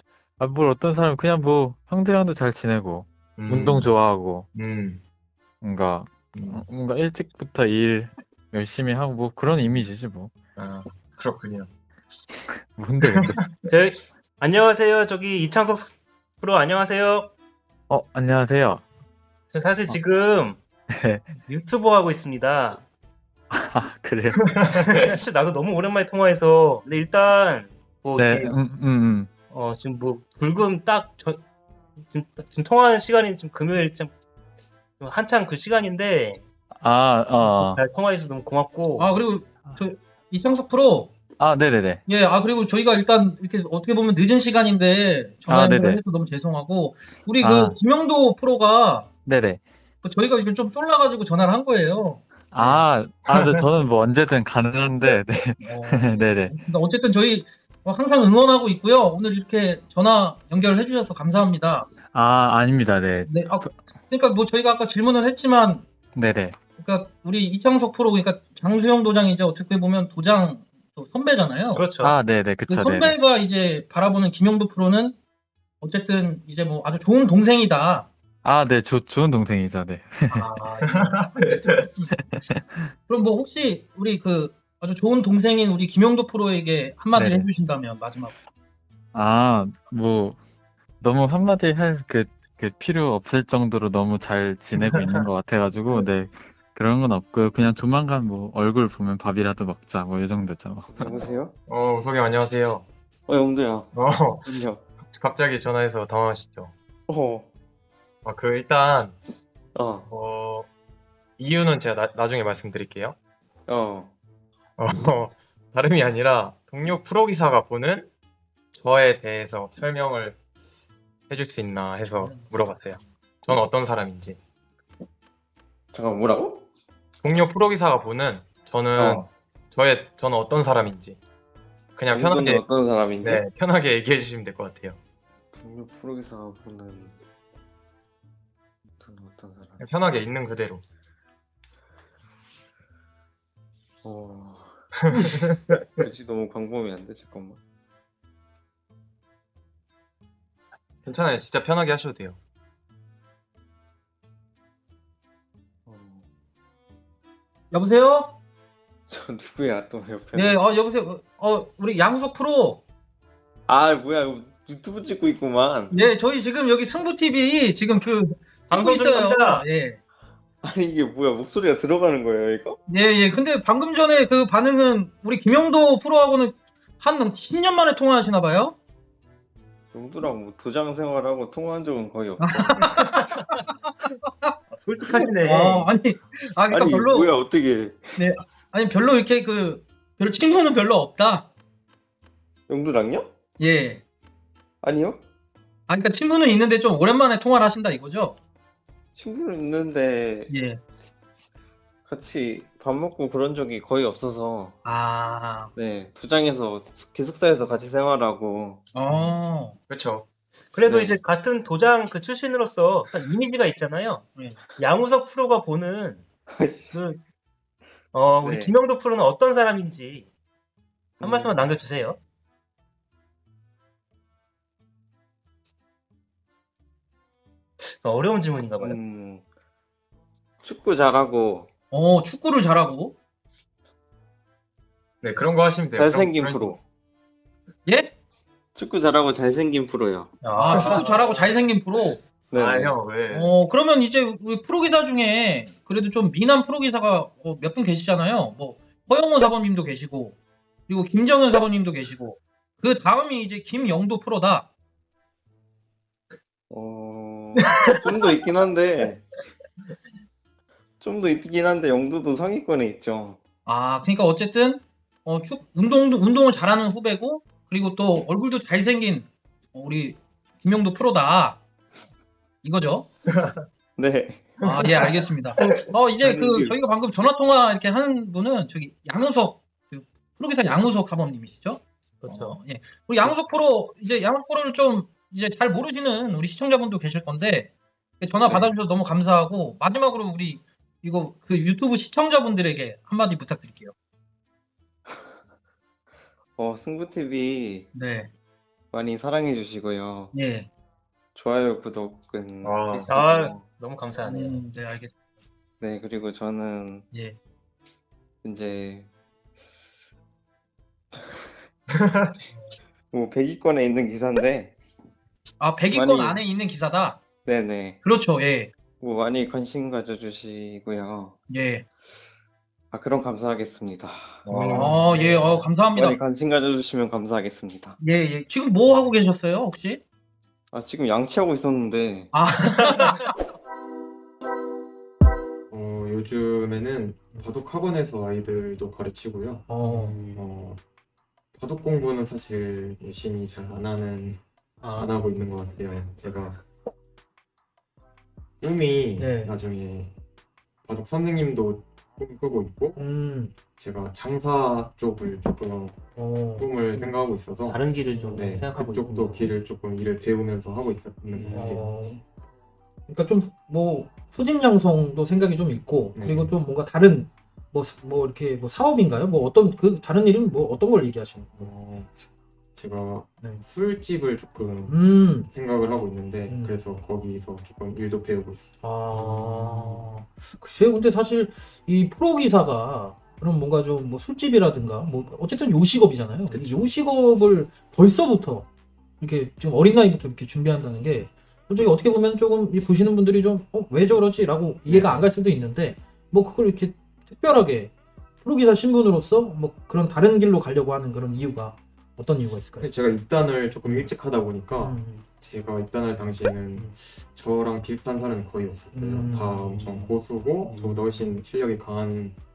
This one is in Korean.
아, 뭘 어떤 사람 그냥 뭐 형들이랑도 잘 지내고 음, 운동 좋아하고 음. 뭔가 음. 뭔가 일찍부터 일 열심히 하고 뭐 그런 이미지지 뭐 아, 그렇군요. 뭔데 근데 저 안녕하세요. 저기 이창석 프로 안녕하세요. 어 안녕하세요 저 사실 지금 네. 유튜버 하고 있습니다. 아 그래요 사실 나도 너무 오랜만에 통화해서 근데 일단 뭐 네 이렇게, 음, 음, 음. 어 지금 뭐 불금 딱 저, 지금, 지금 통화하는 시간이 지금 금요일 좀 한창 그 시간인데 아, 어. 잘 통화해서 너무 고맙고 아, 그리고 저 이창석 프로 아, 네네네. 예, 아 그리고 저희가 일단 이렇게 어떻게 보면 늦은 시간인데 아, 전화 네네. 해서 너무 죄송하고 우리 그 아. 김영도 프로가 네네. 저희가 지금 좀 쫄라가지고 전화를 한 거예요. 아, 아, 네, 저는 뭐 언제든 가능한데, 네, 어, 네네. 어쨌든 저희 어, 항상 응원하고 있고요. 오늘 이렇게 전화 연결을 해주셔서 감사합니다. 아, 아닙니다, 네, 네, 아, 그러니까 뭐 저희가 아까 질문을 했지만, 네네. 그러니까 우리 이창석 프로, 그러니까 장수영 도장이 이제 어떻게 보면 도장 또 선배잖아요. 그렇죠. 아, 네네, 그 그쵸, 네네. 선배가 이제 바라보는 김영도 프로는 어쨌든 이제 뭐 아주 좋은 동생이다. 아, 네, 좋 좋은 동생이죠, 네. 아, 그럼 뭐 혹시 우리 그 아주 좋은 동생인 우리 김영도 프로에게 한마디 네네. 해주신다면 마지막. 아, 뭐, 너무 한마디 할 그, 그 필요 없을 정도로 너무 잘 지내고 있는 것 같아가지고, 네, 그런 건 없고요. 그냥 조만간 뭐, 얼굴 보면 밥이라도 먹자, 뭐, 이 정도죠. 뭐. 여보세요? 어 우석이 안녕하세요. 어, 영도야. 어 안녕. 갑자기 전화해서 당황하시죠. 어, 아, 그 일단 어, 어 이유는 제가 나, 나중에 말씀드릴게요. 어. 어, 다름이 아니라 동료 프로 기사가 보는 저에 대해서 설명을 해줄 수 있나 해서 물어봤어요. 전 어떤 사람인지. 잠깐, 뭐라고? 동료 프로 기사가 보는 저는 어. 저의 저는 어떤 사람인지 그냥 영도는 편하게 어떤 사람인지? 네 편하게 얘기해 주시면 될 것 같아요. 동료 프로기사가 보는 어떤, 어떤 사람? 그냥 편하게 있는 그대로. 어. 굳이 너무 광범위한데, 잠깐만. 괜찮아요. 진짜 편하게 하셔도 돼요. 여보세요? 저 누구야, 또 옆에? 네, 어 여보세요. 어 우리 양수석 프로. 아, 뭐야, 이거 유튜브 찍고 있구만. 네, 저희 지금 여기 승부 TV 지금 그 방송 있어요. 중입니다. 예. 아니, 이게 뭐야, 목소리가 들어가는 거예요, 이거? 예, 예. 근데 방금 전에 그 반응은 우리 김영도 프로하고는 한 10년 만에 통화하시나 봐요? 영도랑 뭐 도장 생활하고 통화한 적은 거의 없죠. 솔직하시네. 아, 아니, 아, 그러니까 아니, 별로, 뭐야, 어떻게. 아니, 별로 이렇게 그, 별 친구는 별로 없다. 영도랑요? 예. 아니요? 아, 그러니까 친구는 있는데 좀 오랜만에 통화를 하신다 이거죠? 친구는 있는데, 예. 같이 밥 먹고 그런 적이 거의 없어서, 아, 네, 도장에서, 기숙사에서 같이 생활하고, 어, 그렇죠. 그래도 네. 이제 같은 도장 그 출신으로서 딱 이미지가 있잖아요. 네. 양우석 프로가 보는 그, 어, 우리 네. 김영도 프로는 어떤 사람인지 한 음. 말씀만 남겨주세요. 어, 어려운 질문인가 봐요. 음, 축구 잘하고, 어, 축구를 잘하고. 네 그런 거 하시면 돼요. 잘생긴 그런- 프로. 예? 축구 잘하고 잘생긴 프로요. 아, 축구 잘하고 잘생긴 프로. 네. 아, 형, 왜? 어, 그러면 이제 우리 프로기사 중에 그래도 좀 미남 프로기사가 어, 몇분 계시잖아요. 뭐, 허영호 사범님도 계시고, 그리고 김정현 사범님도 계시고, 그 다음이 이제 김영도 프로다. 어, 좀 더 있긴 한데, 좀 더 있긴 한데, 영도도 상위권에 있죠. 아, 그러니까 어쨌든, 어, 축, 운동, 운동을 잘하는 후배고, 그리고 또 얼굴도 잘생긴 어, 우리 김영도 프로다. 이거죠? 네. 아, 예, 알겠습니다. 어, 이제 그, 아니, 저희가 방금 전화 통화 이렇게 하는 분은 저기 양우석, 그 프로기사 양우석 사범님이시죠? 그렇죠. 어, 예. 우리 양우석 프로, 이제 양우석 프로를 좀 이제 잘 모르시는 우리 시청자분도 계실 건데, 전화 네. 받아주셔서 너무 감사하고, 마지막으로 우리 이거 그 유튜브 시청자분들에게 한마디 부탁드릴게요. 어, 승부TV 네. 많이 사랑해 주시고요. 예. 좋아요, 구독은 아, 필수고. 아, 너무 감사하네요. 음, 네, 알겠습니다. 네, 그리고 저는 예. 이제 뭐 100위권에 있는 기사인데, 아, 100위권 많이- 안에 있는 기사다? 네네. 그렇죠, 예. 뭐 많이 관심 가져주시고요. 예. 아, 그럼 감사하겠습니다. 어, 예, 어, 감사합니다. 많이 관심 가져주시면 감사하겠습니다. 예, 예. 지금 뭐 하고 계셨어요, 혹시? 아, 지금 양치하고 있었는데, 아, 어, 요즘에는 바둑 학원에서 아이들도 가르치고요. 어, 어, 바둑 공부는 사실 열심히 잘 안 하는 안 하고 있는 것 같아요. 제가 꿈이 네. 나중에 바둑 선생님도 꿈꾸고 있고 음, 제가 장사 쪽을 조금 어, 꿈을 생각하고 있어서 다른 길을 좀 네, 생각하고 그쪽도 있군요. 길을 조금 일을 배우면서 하고 있었는 것 같아요. 어, 그러니까 좀 뭐 후진 양성도 생각이 좀 있고 네. 그리고 좀 뭔가 다른 뭐, 사- 뭐 이렇게 뭐 사업인가요? 뭐 어떤 그 다른 일은 뭐 어떤 걸 얘기하시는 거예요? 어, 제가 네. 술집을 조금 음, 생각을 하고 있는데 음. 그래서 거기서 조금 일도 배우고 있어요. 아, 글쎄요. 근데 사실 이 프로 기사가 그럼 뭔가 좀 뭐 술집이라든가 뭐 어쨌든 요식업이잖아요. 이 요식업을 벌써부터 이렇게 지금 어린 나이부터 이렇게 준비한다는 게 솔직히 어떻게 보면 조금 이 보시는 분들이 좀 어, 왜 저러지라고 이해가 안 갈 수도 있는데 뭐 그걸 이렇게 특별하게 프로 기사 신분으로서 뭐 그런 다른 길로 가려고 하는 그런 이유가 어떤 이유가 있을까요? 제가 입단을 조금 일찍 하다 보니까 음, 제가 입단할 당시에는 저랑 비슷한 사람이 거의 없었어요. 음. 다 엄청 고수고 저보다 훨씬 실력이 강한